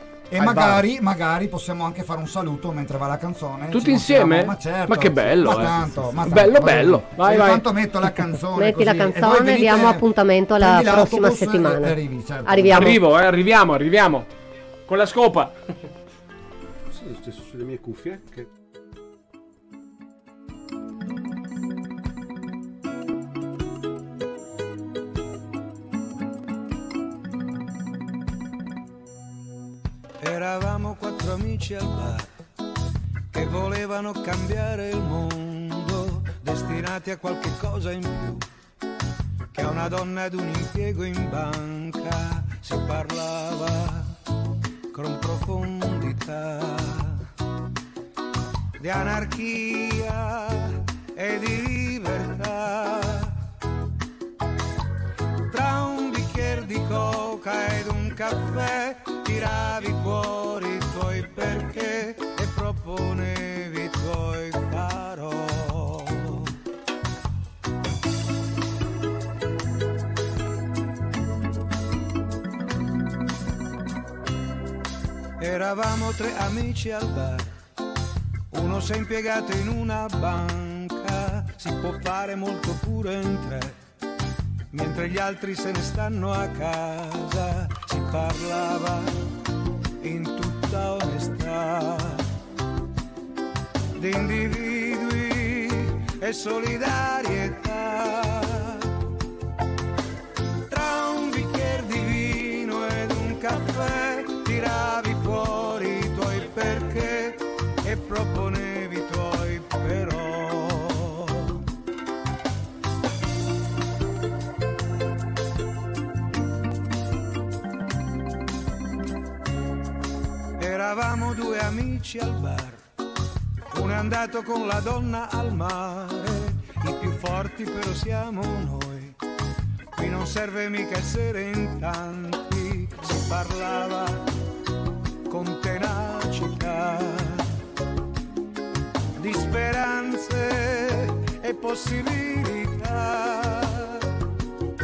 E magari, magari possiamo anche fare un saluto mentre va la canzone. Tutti insieme? Ma, certo, Ma che bello, Ma eh. tanto, ma Bello, tanto, bello. Vai, vai. Intanto metto la canzone. Metti la così, voi canzone e venite- diamo appuntamento l'autobus prossima settimana. e arrivi, certo. Arriviamo. Arrivo, eh, arriviamo, arriviamo. Con la scopa. Cosa è successo sulle mie cuffie? Che... Eravamo quattro amici al bar che volevano cambiare il mondo, destinati a qualche cosa in più. Che a una donna ed un impiego in banca si parlava con profondità di anarchia e di libertà. Di coca ed un caffè tiravi fuori i tuoi perché e proponevi i tuoi farò. Eravamo tre amici al bar, uno si è impiegato in una banca, si può fare molto pure in tre mentre gli altri se ne stanno a casa, si parlava in tutta onestà di individui e solidarietà. Tra un bicchiere di vino ed un caffè tiravi fuori i tuoi perché e proponevi amici al bar, uno è andato con la donna al mare, i più forti però siamo noi, qui non serve mica essere in tanti, si parlava con tenacità di speranze e possibilità.